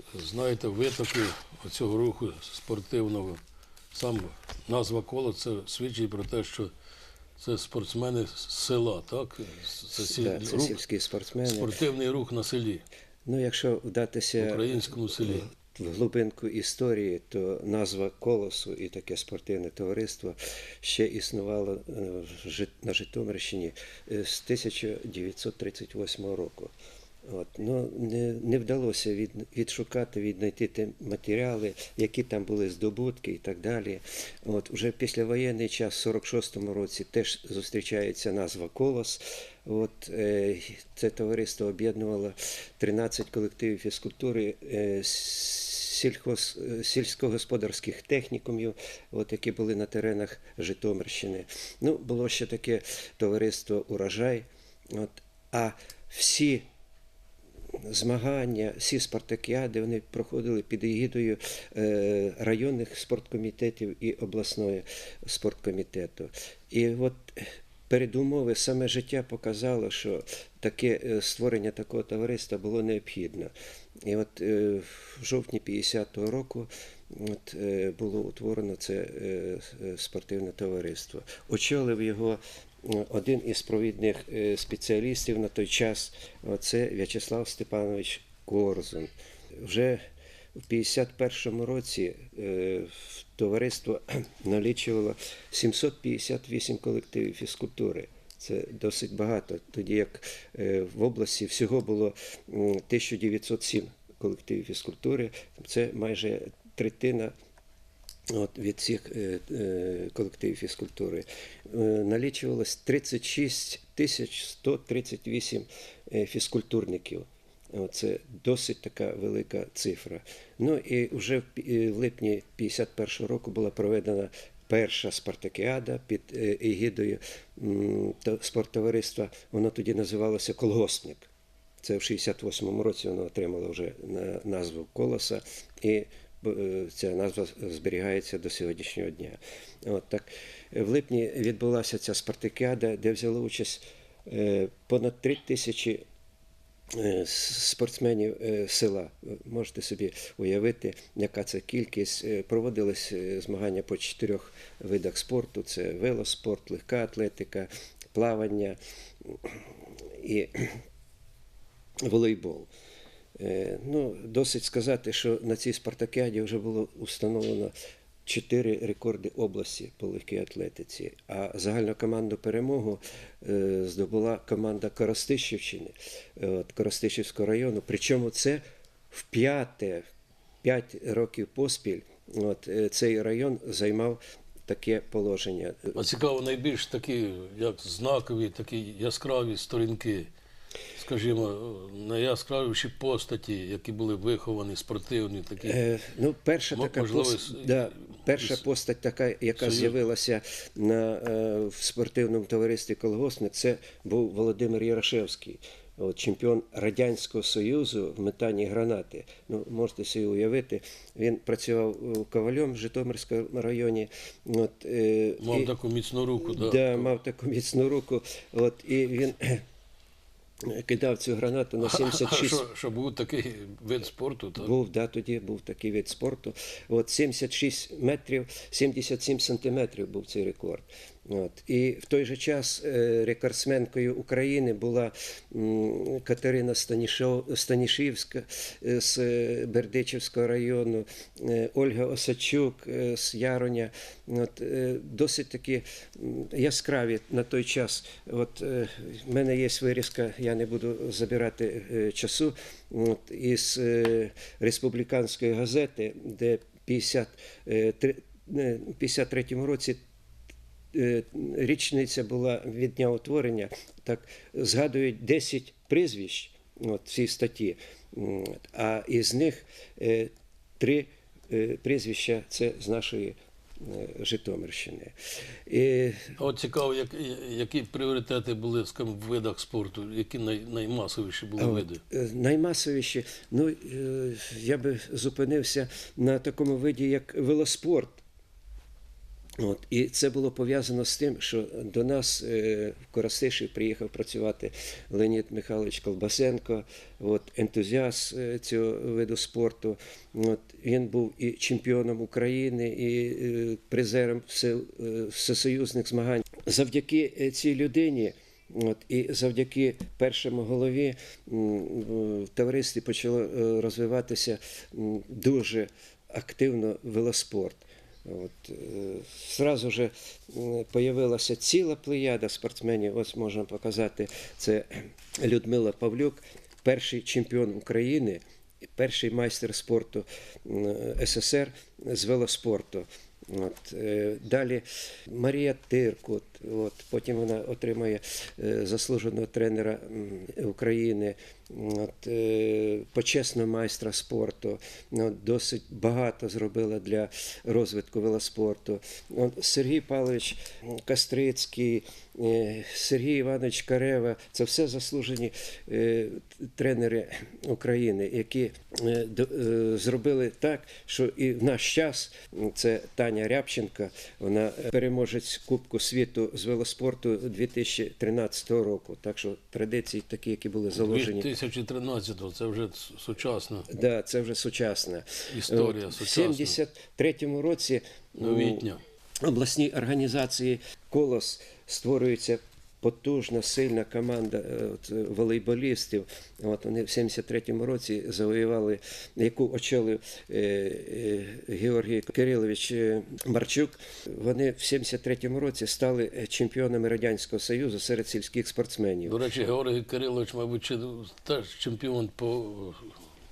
знаєте витоки цього руху спортивного. Сам назва коло це свідчить про те, що це спортсмени з села, так? Це, сіль- Да, це рух, сільські спортсмени. спортивний рух на селі, Ну, якщо в українському селі. В глибинку історії, то назва колосу і таке спортивне товариство ще існувало е, на Житомирщині е, з 1938 року. От, ну, не, не вдалося від, відшукати, віднайти ті матеріали, які там були здобутки і так далі. От, уже післявоєнний час, в 46-му році, теж зустрічається назва Колос. От, е, це товариство об'єднувало 13 колективів фізкультури е, сільхоз, е, сільськогосподарських технікумів, от, які були на теренах Житомирщини. Ну, було ще таке товариство Урожай. От, а всі змагання, всі спартакіади вони проходили під егідою е, районних спорткомітетів і обласного спорткомітету. І от передумови саме життя показало, що таке е, створення такого товариства було необхідно. І от е, в жовтні 50-го року от, е, було утворено це спортивне товариство. Очолив його один із провідних спеціалістів на той час це В'ячеслав Степанович Корзун. Вже в 51-му році е, товариство налічувало 758 колективів фізкультури. Це досить багато. Тоді як е, в області всього було 1907 колективів фізкультури, це майже третина От від всіх е, колективів фізкультури налічувалось 36 тисяч 138 е, фізкультурників. О, Це досить така велика цифра. Ну і вже в е, липні 51 року була проведена перша спартакіада під е, егідою спорттовариства, воно тоді називалося Колгоспник. Це в 68-му році воно отримало вже назву Колоса, і е, ця назва зберігається до сьогоднішнього дня. От так. В липні відбулася ця спартакіада, де взяло участь е, понад 3 тисячі е, спортсменів е, села. Ви Можете собі уявити, яка це кількість. Е, Проводились е, змагання по чотирьох видах спорту: це велоспорт, легка атлетика, плавання і волейбол. Е, Ну, досить сказати, що на цій спартакіаді вже було установлено чотири рекорди області по легкій атлетиці. А загальну команду перемогу е, здобула команда Коростишівщини, е, от, Коростишівського району. Причому це в п'яте, п'ять років поспіль от, е, цей район займав таке положення. А цікаво, найбільш такі, як знакові, такі яскраві сторінки, скажімо, найяскравіші постаті, які були виховані, спортивні, такі. Е, ну, перша така можливо, пос- з- да, перша постать, така, яка з'явилася на, е, в спортивному товаристві Колгоспник, це був Володимир Ярошевський. От, чемпіон Радянського Союзу в метанні гранати. Ну, можете собі уявити, він працював ковалем в Житомирському районі. От, е, Мав і- таку міцну руку, да. да, мав таку міцну руку. От, і він кидав цю гранату на А 76 що, що був такий вид спорту, Так? був, да, тоді був такий вид спорту. От 76 метрів, 77 сантиметрів був цей рекорд. От. І в той же час е, рекордсменкою України була Катерина Станішівська е, з е, Бердичівського району, Ольга Осадчук е, з Яроня. От, досить такі яскраві на той час. От, в мене є вирізка, я не буду забирати часу. От, із республіканської газети, де 50, е, три- е, 53-му році річниця була від дня утворення, так згадують 10 прізвищ от, в цій статті, а із них е, три е, прізвища це з нашої е, Житомирщини. І, От цікаво, як, які пріоритети були скажімо, в видах спорту, які най, наймасовіші були види? от, е, Наймасовіші, ну е, я би зупинився на такому виді, як велоспорт. От, і це було пов'язано з тим, що до нас е, в Коростиші приїхав працювати Леонід Михайлович Колбасенко, от, ентузіаст е, цього виду спорту. От, він був і чемпіоном України, і е, призером все, е, всесоюзних змагань. Завдяки е, цій людині. От, і завдяки першому голові в товаристві почало е, розвиватися дуже активно велоспорт. От, Сразу Зразу же появилася ціла плеяда спортсменів. Ось можна показати. Це Людмила Павлюк, перший чемпіон України, перший майстер спорту СССР з велоспорту. От, е, далі Марія Тиркут, от, потім вона отримає е, заслуженого тренера України, от, е, почесного майстра спорту. От, досить багато зробила для розвитку велоспорту. От, Сергій Павлович Кастрицький, е, Сергій Іванович Карева це все заслужені тренери України, які зробили так, що і в наш час це Таня Рябченка, вона переможець Кубку світу з велоспорту 2013 року. Так що традиції такі, які були заложені. 2013-го, це вже сучасна. Да, це вже сучасна Історія сучасна. В 73-му році Новітня. обласній організації Колос створюється потужна, сильна команда е, от, е, волейболістів. От вони в 73-му році завоювали, яку очолив е, е, Георгій Кирилович е, Марчук. Вони в 73-му році стали чемпіонами Радянського Союзу серед сільських спортсменів. До речі, Георгій Кирилович, мабуть, теж чемпіон по,